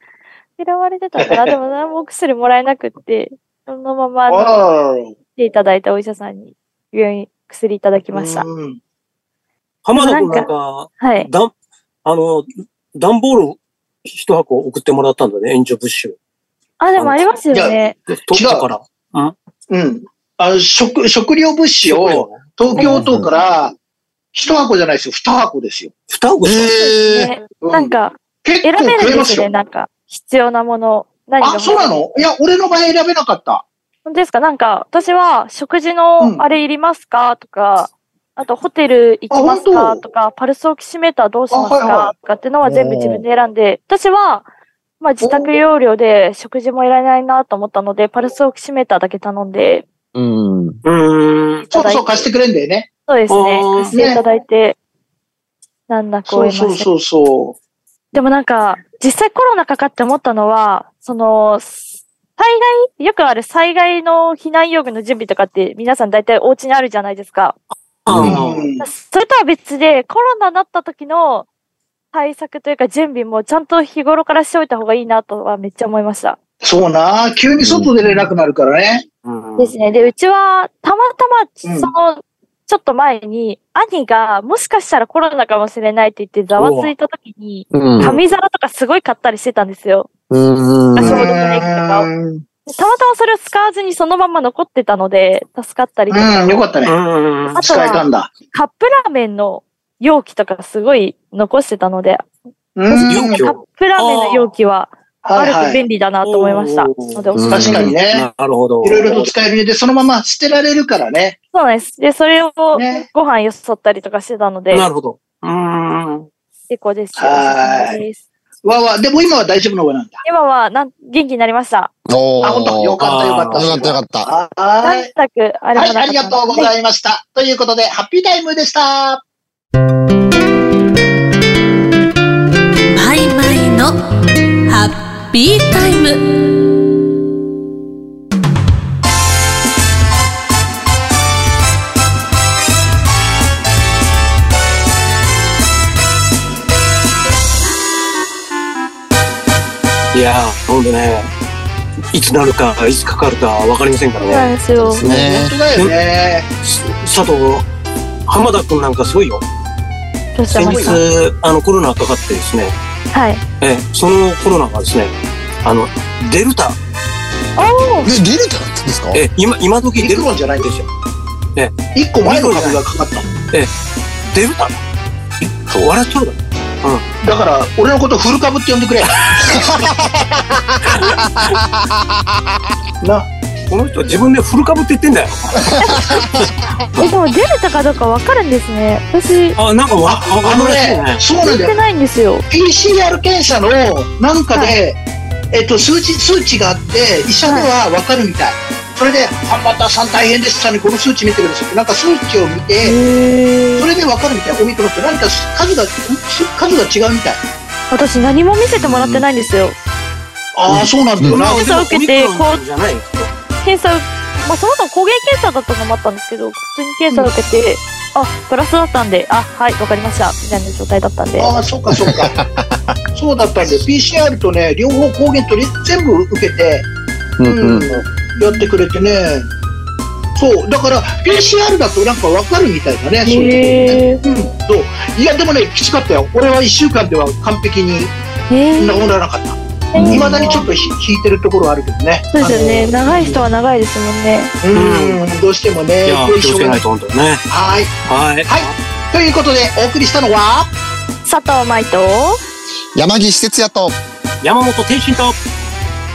嫌われてたのかなでも何も薬もらえなくって、そのままあの来わーていただいたお医者さんに、病院、薬いただきました。うん浜田くんなんか、はい。だん、あの、段ボール一箱送ってもらったんだね、援助物資を。あ、でもありますよね。トップから。うん。あの、食、食料物資を東京都から一箱じゃないですよ。二箱ですよ。二箱しかええねうんなんか、結選構べるん食えでますすね、よ。なんか、必要なもの。何が欲あ、しいそうなのいや、俺の場合選べなかった。本当ですかなんか、私は、食事うのんあれいりますかとか、あと、ホテル行きますあか本当とか、パルスオキシメーターどうしますあはいかはとかっていうのは全部自分で選んで、私は、まあ自宅容量で食事もいらないなと思ったので、パルスオキシメーターだけ頼んで、ううん。ん。そうそう、貸してくれんだよね。そうですね、あー貸していただいて、なんだか終そえうましたそうけど。そうそう。でもなんか、実際コロナかかって思ったのは、その、災害よくある災害の避難用具の準備とかって皆さん大体お家にあるじゃないですか。あうんそれとは別で、コロナになった時の対策というか準備もちゃんと日頃からしておいた方がいいなとはめっちゃ思いました。そうな、急に外出れなくなるからね。のですね。で、うちは、たまたうま、んその、ちょっと前に、兄が、もしかしたらコロナかもしれないって言って、ざわついた時に、うん。紙皿とかすごい買ったりしてたんですよ。うん。あうそんうだったでたまたまそれを使わずにそのまま残ってたので、助かったりとか、うん、よかったね。うん。あと使えたは、んだ。カップラーメンの容器とかすごい残してたので、うん。容器カをップラーメンの容器は、あはいるはとい。便利だなと思いました。おーのでおすすめ確かにね。なるほど。いろいろと使えるで、そのまま捨てられるからね。そうなんです。で、それをねご飯よそったりとかしてたので、なるほど。うん。結構ですよ。はーいおすすめですわわ、でも今は大丈夫の方なんだ。今はなん元気になりました。おーあ、本当よかったよかった。あよかったよかった。はーい。全くあれはもい、なあかりったがのとでうございました。ということで、ハッピータイムでした。マイマイのハッピータイムいやー、ほんとね、いつなるか、いつかかるかわかりませんからそうなね。本すねんですよ。当だよね。す佐藤、浜田くんなんかすごいよ。どうして先ま日すか、あの、コロナかかってですね、はい。ええ、そのコロナがですね、あの、デルタ、おーね、出れたんですかええ、今、今時デビルクタロンじゃないんでですすよ。一個前の株がかかったの。デルタそう笑っちゃうだろ。だから、俺のことフル株って呼んでく れ。な、この人自分でフル株って言ってんだよ。え、でも出れたかどうかわかるんですね。私、あ、なんかわ、わあかんのないですねね、。そうなん聞いだよて。ないんですよ。 PCR 検査のなんかで、えっと、数値数値があって医者では分かるみたい、それで「浜田さん大変でしたねこの数値見てください」なんか数値を見てへそーれで分かるみたいオミクロンって何か数が数が違うみたい私何も見せてもらってないんですよ。ああそうなんだよな、うん検査受けてこうオミクロンじゃないよ検査、まあ、そもそも抗原検査だったのもあったんですけど、普通に検査受けて、あ、プラスだったんで、あ、はい、わかりました、みたいな状態だったんで、ああそうかそうかそうだったんで、PCR とね、両方抗原取り、全部受けて、うんうん。やってくれてね。そう、だから、PCR だとなんかわかるみたいだね、そういうへえ。とこね。うん、そう。いや、でもね、きつかったよ。俺は1週間では完璧にえ治らなかった。ーいまだにちょっとひ引いてるところはあるけどね。そうですよね。長い人は長いですもんね。あのうん、どうしてもね、いや、後遺気をつ症けがないと本当にね。はい。はい。はい。ということで、お送りしたのは、佐藤舞と、山岸哲也と、山本天心と、